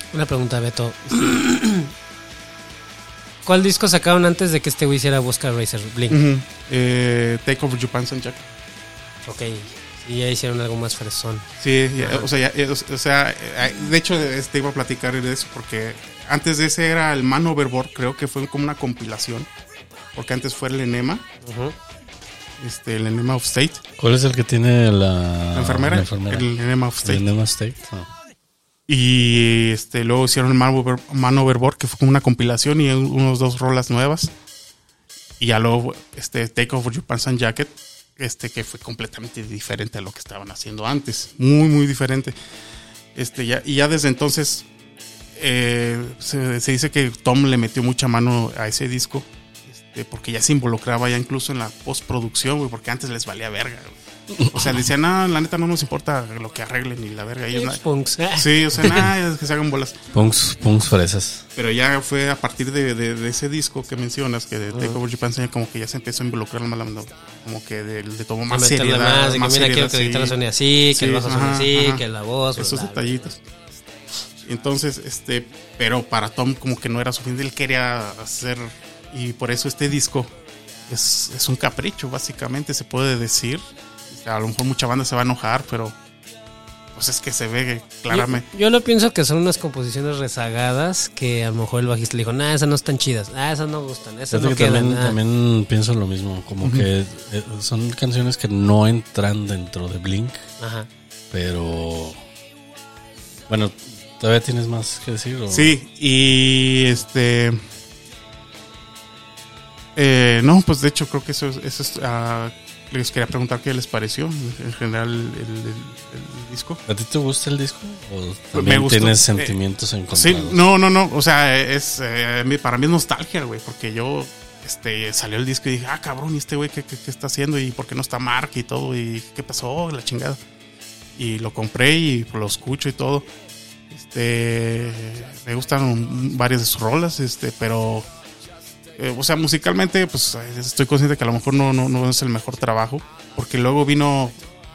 Una pregunta, Beto. ¿Cuál disco sacaron antes de que este güey hiciera Busca Racer Blink? Ujú. Eh, Take Over Japan Jack. Mm. Ok. Y ya hicieron algo más fresón. Sí, ya, o sea, ya, eh, o o sea, eh, de hecho este iba a platicar de eso porque antes de ese era el Man Overboard, creo que fue como una compilación, porque antes fue el Enema, este, el Enema of State, ¿Cuál es el que tiene la, la, enfermera, Ah, la enfermera? el Enema of ¿El State. Enema State? Ah. Y este, luego hicieron el Man, Over- Man Overboard, que fue como una compilación y un- unos dos rolas nuevas. Y ya luego este, Take Off Your Pants and Jacket, este, que fue completamente diferente a lo que estaban haciendo antes. Muy, muy diferente. Este, ya, y ya desde entonces eh, se, se dice que Tom le metió mucha mano a ese disco. este, porque ya se involucraba ya incluso en la postproducción, güey, porque antes les valía verga. güey. O sea, decían, no, la neta no nos importa lo que arreglen ni la verga. Ellos, na- Punks. Sí, o sea, nada, es que se hagan bolas. Punks, punks fresas. Pero ya fue a partir de, de- de ese disco que mencionas, que de Take Over Japan, Sonia, como que ya se empezó a involucrar más la banda, como que de- le tomó Más más meterle seriedad. más, de que más mira, quiero seriedad, que sí. la guitarra suene así, que Sí, el bajo suene ajá, así, ajá. que la voz. bla, Esos bla, bla. detallitos. Entonces, este, pero para Tom como que no era su fin, él quería hacer, y por eso este disco es, es un capricho, básicamente, se puede decir. O sea, A lo mejor mucha banda se va a enojar, pero pues es que se ve claramente. Yo, yo lo pienso que son unas composiciones rezagadas que a lo mejor el bajista le dijo, nah, esas no están chidas, ah, esas no gustan, esas Fíjate no que quedan. también, ah". también pienso lo mismo, como que eh, son canciones que no entran dentro de Blink, Ajá. pero bueno, todavía tienes más que decir. o- Sí, y este. eh, no, pues de hecho creo que eso, es- eso es. ah, les quería preguntar qué les pareció en general el, el- el disco. ¿A ti te gusta el disco? ¿O también gustó. tienes Eh, sentimientos encontrados? Sí, no, no, no. O sea, es eh, mi- para mí es nostalgia, güey, porque yo este salió el disco y dije, ah, cabrón, ¿y este güey qué, qué- qué está haciendo? ¿Y por qué no está Mark y todo? ¿Y qué pasó? La chingada. Y lo compré y pues, lo escucho y todo. Este, me gustan varias de sus rolas, este, pero, eh, o sea, musicalmente, pues eh, estoy consciente que a lo mejor no, no, no es el mejor trabajo, porque luego vino